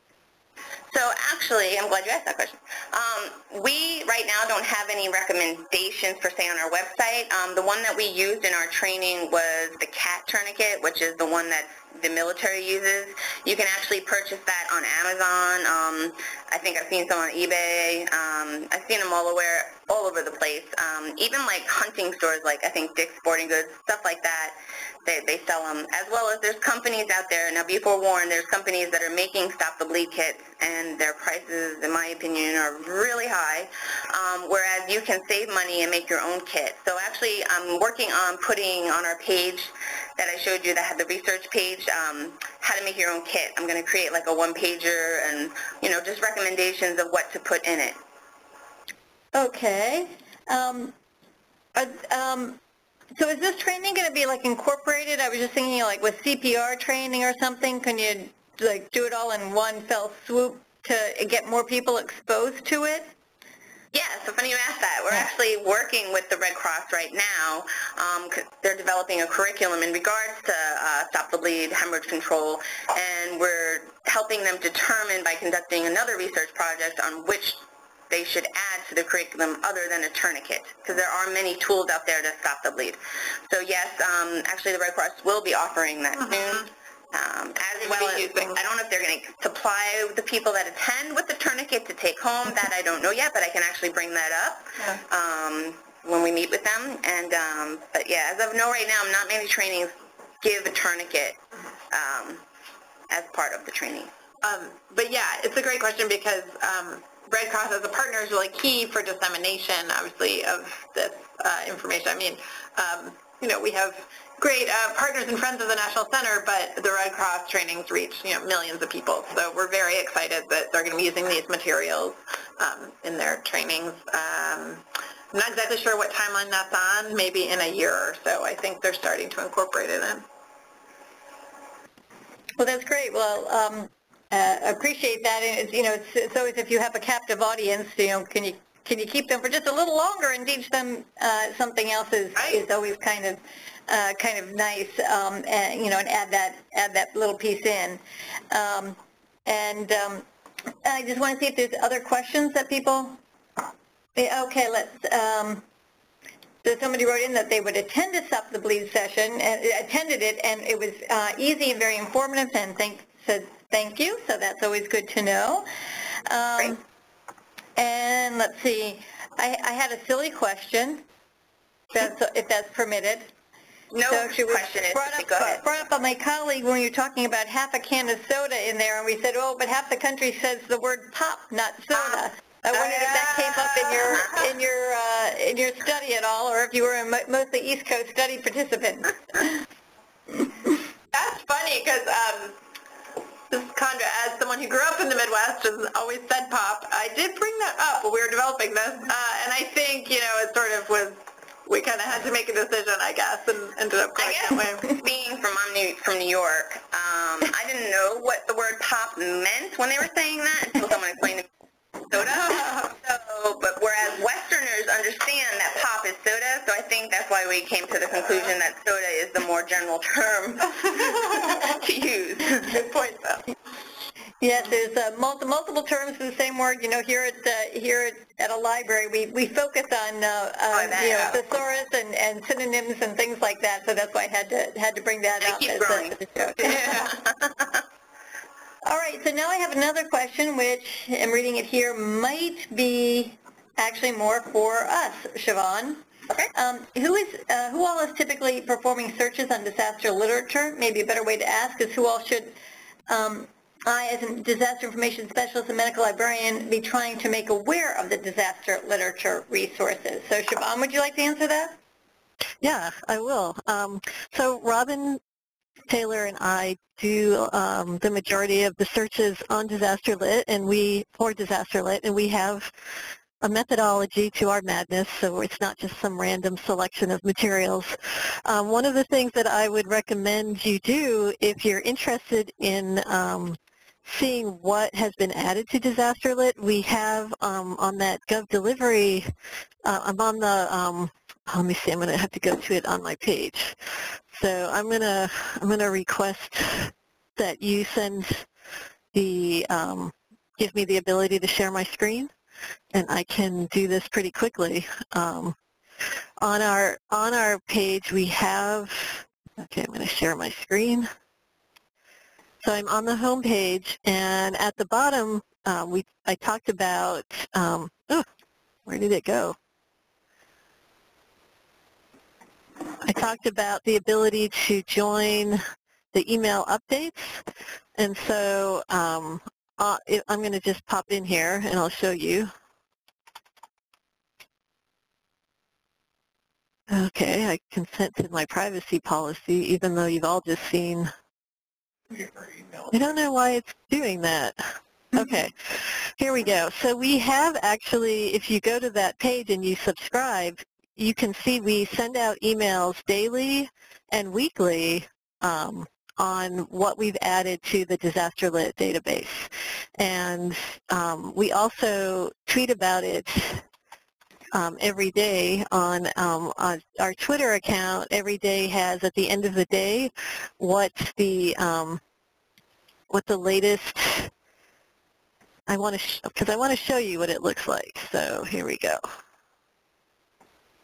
So actually, I'm glad you asked that question. Um, we right now don't have any recommendations per se on our website. Um, the one that we used in our training was the CAT tourniquet, which is the one that the military uses. You can actually purchase that on Amazon. Um, I think I've seen some on eBay. Um, I've seen them all over, all over the place. Um, even like hunting stores, like I think Dick's Sporting Goods, stuff like that. They, they sell them. As well as there's companies out there. Now, be forewarned, there's companies that are making Stop the Bleed kits and their prices, in my opinion, are really high, um, whereas you can save money and make your own kit. So actually, I'm working on putting on our page that I showed you that had the research page, um, how to make your own kit. I'm going to create like a one-pager and, you know, just recommendations of what to put in it. Okay. Um, are, um, so is this training going to be like incorporated? I was just thinking like with CPR training or something. Can you like do it all in one fell swoop to get more people exposed to it? Yeah, so funny you asked that. We're yeah. actually working with the Red Cross right now. Um, they're developing a curriculum in regards to uh, Stop the Bleed, hemorrhage control, and we're helping them determine by conducting another research project on which they should add to the curriculum other than a tourniquet because there are many tools out there to stop the bleed. So yes, um, actually the Red Cross will be offering that mm-hmm. soon. Um, as well as. I don't know if they're going to supply the people that attend with the tourniquet to take home. That I don't know yet, but I can actually bring that up yeah. um, when we meet with them. And um, But yeah, as of no right now, not many trainings give a tourniquet um, as part of the training. Um, but yeah, it's a great question because um, Red Cross as a partner is really key for dissemination, obviously, of this uh, information. I mean, um, you know, we have great uh, partners and friends of the National Center, but the Red Cross trainings reach, you know, millions of people. So we're very excited that they're going to be using these materials um, in their trainings. Um, I'm not exactly sure what timeline that's on, maybe in a year or so. I think they're starting to incorporate it in. Well, that's great. Well, um, uh, appreciate that. And it's, you know, it's, it's always if you have a captive audience, you know, can you can you keep them for just a little longer and teach them uh, something else is, right. is always kind of uh, kind of nice, um, and, you know, and add that add that little piece in. Um, and um, I just want to see if there's other questions that people. Okay, let's. Um, so somebody wrote in that they would attend a Stop the Bleed session, and uh, attended it, and it was uh, easy and very informative. And thank said thank you. So that's always good to know. Um, and let's see, I, I had a silly question, that's, if that's permitted. No so she question is, brought up, go ahead. brought up by my colleague when you were talking about half a can of soda in there, and we said, oh, but half the country says the word pop, not soda. I wondered if that came up in your in your uh, in your study at all, or if you were a mostly East Coast study participant. That's funny because um, this is Kandra. As someone who grew up in the Midwest and always said pop, I did bring that up when we were developing this, uh, and I think you know it sort of was. We kind of had to make a decision, I guess, and ended up going that way. Being from I'm New, from New York, um, I didn't know what the word pop meant when they were saying that until someone explained to me soda. so, but whereas Westerners understand that pop is soda, so I think that's why we came to the conclusion that soda is the more general term to use. Good point, though. Yes, there's uh, multiple, multiple terms for the same word. You know, here at uh, here at, at, a library, we, we focus on uh, uh, you know thesaurus and, and synonyms and things like that. So that's why I had to had to bring that up. Keep growing. Yeah. All right, so now I have another question, which I'm reading it here, might be actually more for us, Siobhan. Okay. Um, who is uh, who all is typically performing searches on disaster literature? Maybe a better way to ask is who all should um, I, as a disaster information specialist and medical librarian, be trying to make aware of the disaster literature resources? So, Siobhan, would you like to answer that? Yeah, I will. Um, so Robin Taylor and I do um, the majority of the searches on Disaster Lit and we, for Disaster Lit, and we have a methodology to our madness, so it's not just some random selection of materials. Um, one of the things that I would recommend you do if you're interested in um, seeing what has been added to Disaster Lit, we have um, on that Gov Delivery, uh, I'm on the, um, let me see, I'm going to have to go to it on my page. So I'm gonna I'm gonna request that you send the um, give me the ability to share my screen, and I can do this pretty quickly. Um, on our on our page we have okay I'm going to share my screen. So I'm on the home page, and at the bottom um, we I talked about um, oh, where did it go? I talked about the ability to join the email updates. And so um, uh, I'm going to just pop in here and I'll show you. Okay, I consent to my privacy policy even though you've all just seen. I don't know why it's doing that. Okay, here we go. So we have actually, if you go to that page and you subscribe, you can see we send out emails daily and weekly um, on what we've added to the DisasterLit database. And um, we also tweet about it um, every day on, um, on, our Twitter account. Every day has at the end of the day what the um, what the latest. I want to because I want to show you what it looks like. So here we go.